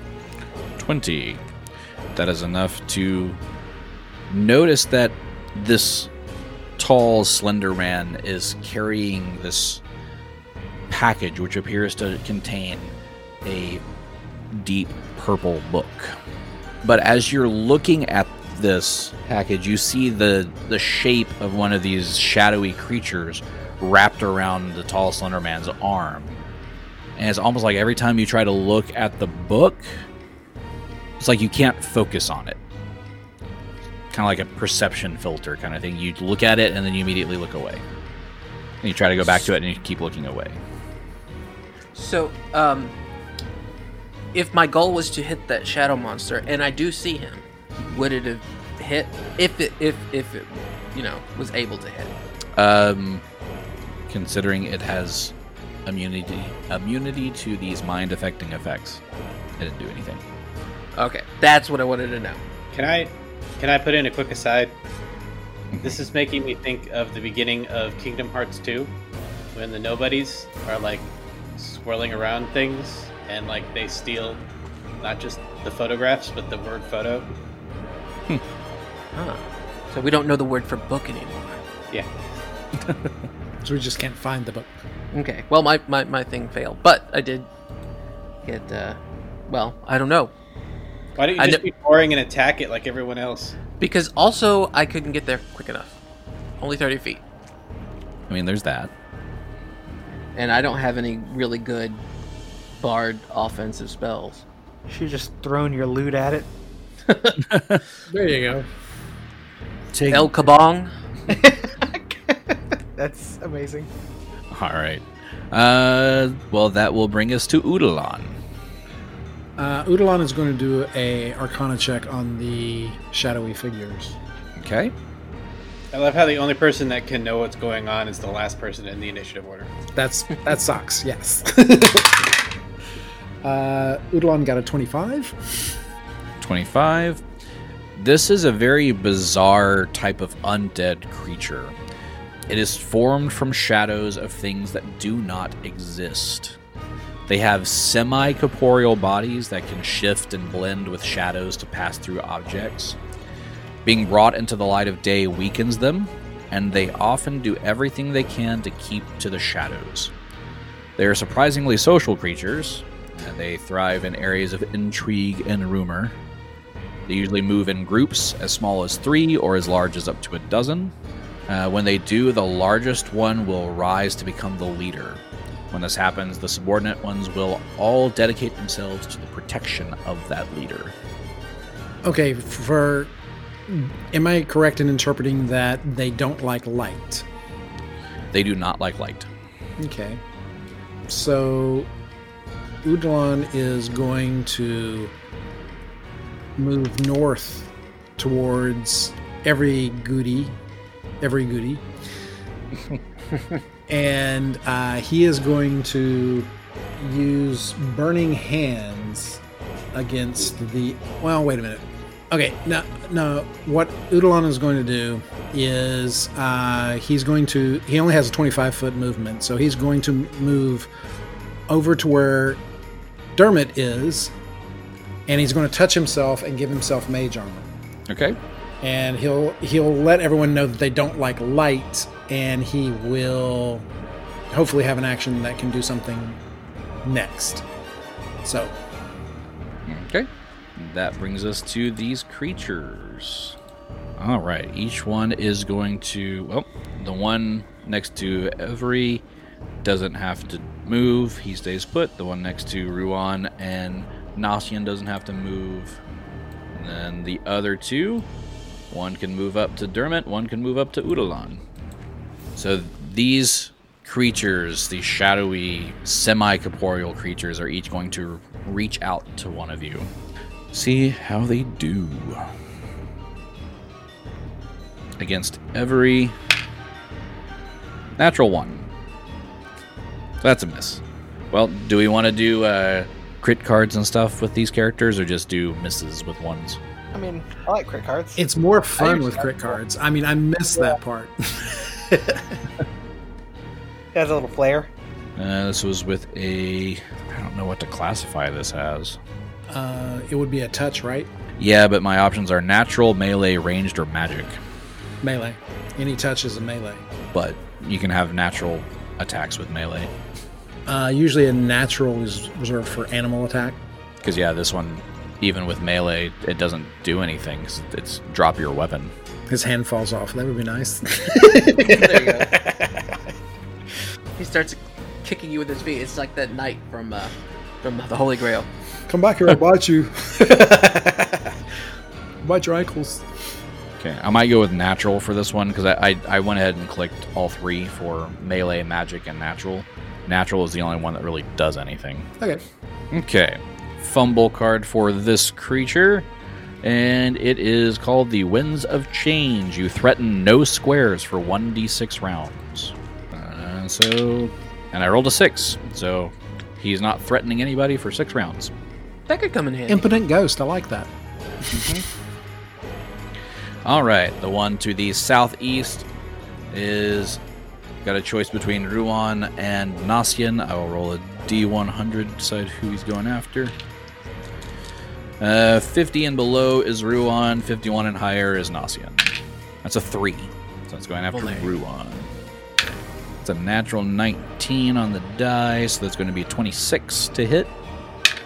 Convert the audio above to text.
20. That is enough to notice that this tall, slender man is carrying this package, which appears to contain a deep purple book. But as you're looking at this package, you see the the shape of one of these shadowy creatures wrapped around the tall, slender man's arm. And it's almost like every time you try to look at the book, it's like you can't focus on it. Kind of like a perception filter kind of thing. You look at it and then you immediately look away. And you try to go back to it and you keep looking away. So, um, if my goal was to hit that shadow monster, and I do see him, would it have hit? If it, if if it, you know, was able to hit. Um, considering it has immunity immunity to these mind affecting effects, it didn't do anything. Okay, that's what I wanted to know. Can I can I put in a quick aside? This is making me think of the beginning of Kingdom Hearts 2 when the nobodies are like swirling around things and like they steal not just the photographs but the word photo. Huh. So we don't know the word for book anymore. Yeah. So we just can't find the book. Okay. Well, my my, my thing failed, but I did get. Uh, well, I don't know Why don't you I just kn- be boring and attack it like everyone else? because also I couldn't get there quick enough. Only thirty feet, I mean, there's that. and I don't have any really good barred offensive spells. Should have just thrown your loot at it. There you go. Take El Kabong. That's amazing. All right. Uh, well, that will bring us to Udalon. Uh, Udalon is going to do a Arcana check on the shadowy figures. Okay. I love how the only person that can know what's going on is the last person in the initiative order. That's that sucks. Yes. uh, Udalon got a twenty-five. 25. This is a very bizarre type of undead creature. It is formed from shadows of things that do not exist. They have semi corporeal bodies that can shift and blend with shadows to pass through objects. Being brought into the light of day weakens them, and they often do everything they can to keep to the shadows. They are surprisingly social creatures, and they thrive in areas of intrigue and rumor. They usually move in groups as small as three or as large as up to a dozen. Uh, when they do, the largest one will rise to become the leader. When this happens, the subordinate ones will all dedicate themselves to the protection of that leader. Okay. For am I correct in interpreting that they don't like light? They do not like light. Okay. So Udalon is going to move north towards every goody, every goody. and uh, he is going to use burning hands against the well wait a minute okay no no what udalon is going to do is uh, he's going to he only has a 25 foot movement so he's going to move over to where dermot is and he's going to touch himself and give himself mage armor Okay. and he'll he'll let everyone know that they don't like light and he will hopefully have an action that can do something next so Okay. That brings us to these creatures. All right. Each one is going to. Well, the one next to Every doesn't have to move. He stays put. The one next to Ruan and Nasian doesn't have to move. And then the other two one can move up to Dermot, one can move up to Udalon. So these creatures, these shadowy, semi corporeal creatures, are each going to reach out to one of you. See how they do. Against every natural one. So that's a miss. Well, do we want to do uh, crit cards and stuff with these characters, or just do misses with ones? I mean, I like crit cards. It's more fun I with crit cards. I mean, I missed that part. It has a little flair. Uh, this was with a. I don't know what to classify this as. Uh, it would be a touch, right? Yeah, but my options are natural, melee, ranged, or magic. Melee. Any touch is a melee. But you can have natural attacks with melee. Uh, usually, a natural is reserved for animal attack. Because, yeah, this one even with melee, it doesn't do anything. 'cause It's, drop your weapon. His hand falls off. That would be nice. there you go. he starts kicking you with his feet. It's like that knight from uh, from the Holy Grail. Come back here, I'll bite you. bite your ankles. Okay, I might go with natural for this one because I, I I went ahead and clicked all three for melee, magic, and natural. Natural is the only one that really does anything. Okay. Okay, fumble card for this creature, and it is called the Winds of Change. You threaten no squares for 1d6 rounds. Uh, so, and I rolled a six, so he's not threatening anybody for six rounds. That could come in handy. Impotent ghost. I like that. All right, the one to the southeast is got a choice between Ruan and Nasian. I will roll a D100, decide who he's going after. Uh, 50 and below is Ruan, 51 and higher is Nasian. That's a 3. So it's going after Well, there. Ruan. It's a natural 19 on the die, so that's going to be 26 to hit.